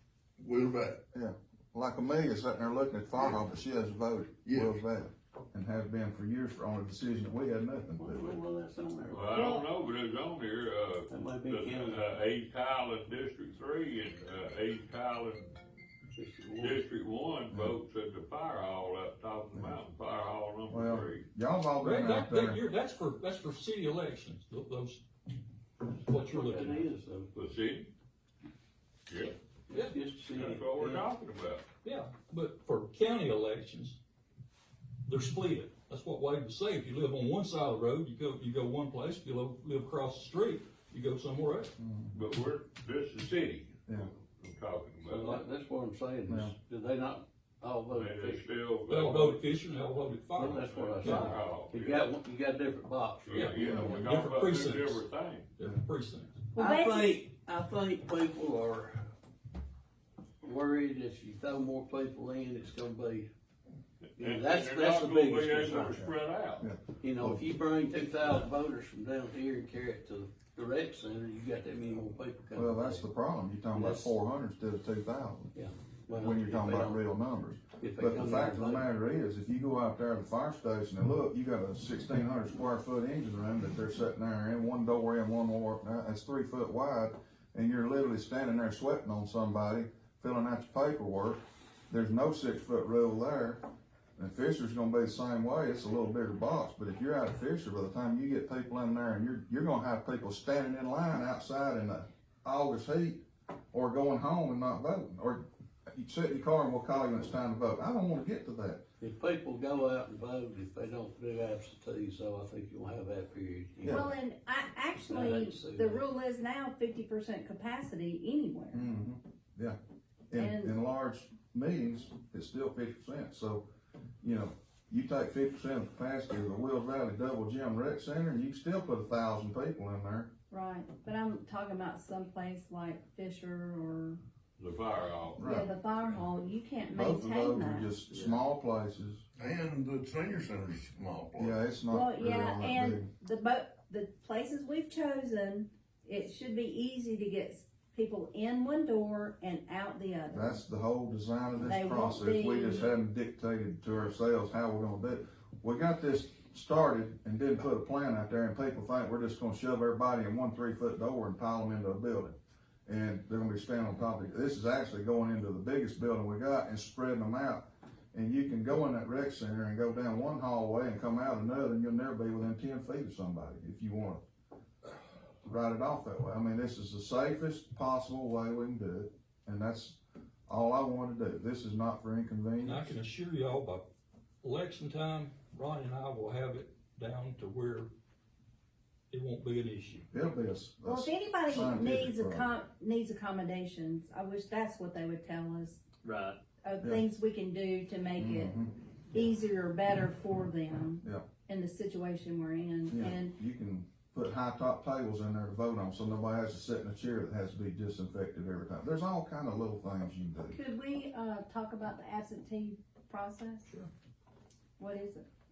Will's back. Yeah, like Amelia sitting there looking at photo, but she hasn't voted, Yeah. Will's that, and has been for years for on a decision that we had nothing to do with. Well, that's on there. Well, I don't know, but it's on here, uh, That might be counted. the, uh, East Highland District Three and, uh, East Highland Just the one. District One votes at the fire hall up top of the mountain, fire hall number Well, three. y'all all Right, been that, out that, there, you're, that's for, that's for city elections, tho- those, what you're What that looking at. is, though. The city? Yeah, Yeah, It's just the. that's what we're talking about. yeah, but for county elections, they're split. That's what Wade was saying. If you live on one side of the road, you go, you go one place. If you live, live across the street, you go somewhere else. But we're, this is city yeah, I'm talking So about. like, that's what I'm saying, Yeah. is, do they not all vote And they officially? still. They all voted Fisher, and they all voted Fire. Well, that's what I Fire said. hall, You yeah. got, one- you got a different box. Yeah, you know, we're talking Different about precincts. two different things. Different precincts. Well, I basically- think, I think people are worried if you throw more people in, it's gonna be, you know, And- that's, and they're that's the not gonna be biggest able to concern. Spread out. You know, if you bring two thousand voters from down here and carry it to the rec center, you got that many more people coming. well, that's the problem, you're talking about That's- four hundred instead of two thousand, Yeah. when you're talking about real numbers. If they But the come fact of in the late. matter is, if you go out there to the fire station and look, you got a sixteen hundred square foot engine room that they're sitting there in, one door in, one more, uh, it's three foot wide, and you're literally standing there sweating on somebody, filling out your paperwork, there's no six foot rule there. And Fisher's gonna be the same way, it's a little bigger box, but if you're out of Fisher, by the time you get people in there, and you're, you're gonna have people standing in line outside in the August heat, or going home and not voting, or you sit in your car and we'll call you when it's time to vote. I don't wanna get to that. If people go out and vote, if they don't do absentee, so I think you'll have that period. Yeah. Well, and I, I actually, didn't see the that. rule is now fifty percent capacity anywhere. Mhm. Yeah, in, And- in large meetings, it's still fifty percent, so, you know, you take fifty percent of the capacity of the Wills Valley Double Gym Rec Center, and you can still put a thousand people in there. Right, but I'm talking about someplace like Fisher or, The fire hall. yeah, Right. the fire hall, you can't Both of maintain those are that. just small places, And the senior center's a small place. yeah, it's Well, not really yeah, all that big. and the bo- the places we've chosen, it should be easy to get s- people in one door and out the other. That's the whole design of They this won't process, we be- just haven't dictated to ourselves how we're gonna do it. We got this started and didn't put a plan out there, and people think we're just gonna shove everybody in one three-foot door and pile them into a building. And they're gonna be standing on top of it, this is actually going into the biggest building we got and spreading them out. And you can go in that rec center and go down one hallway and come out another, and you'll never be within ten feet of somebody, if you wanna write it off that way. I mean, this is the safest possible way we can do it, and that's all I want to do. This is not for And I inconvenience. can assure y'all by election time, Ronnie and I will have it down to where it won't be an issue. It'll be a. s- a Well, if s- anybody scientific needs a problem. com- needs accommodations, I wish that's what they would tell us, Right. of Yeah. things we can do to make it Mhm. easier or better for them. Mm-hmm. Yeah. In the situation we're in, Yeah. and, You can put high top tables in there to vote on, so nobody has to sit in a chair that has to be disinfected every time. There's all kind of little things you can do. could we, uh, talk about the absentee process? Sure. What is it?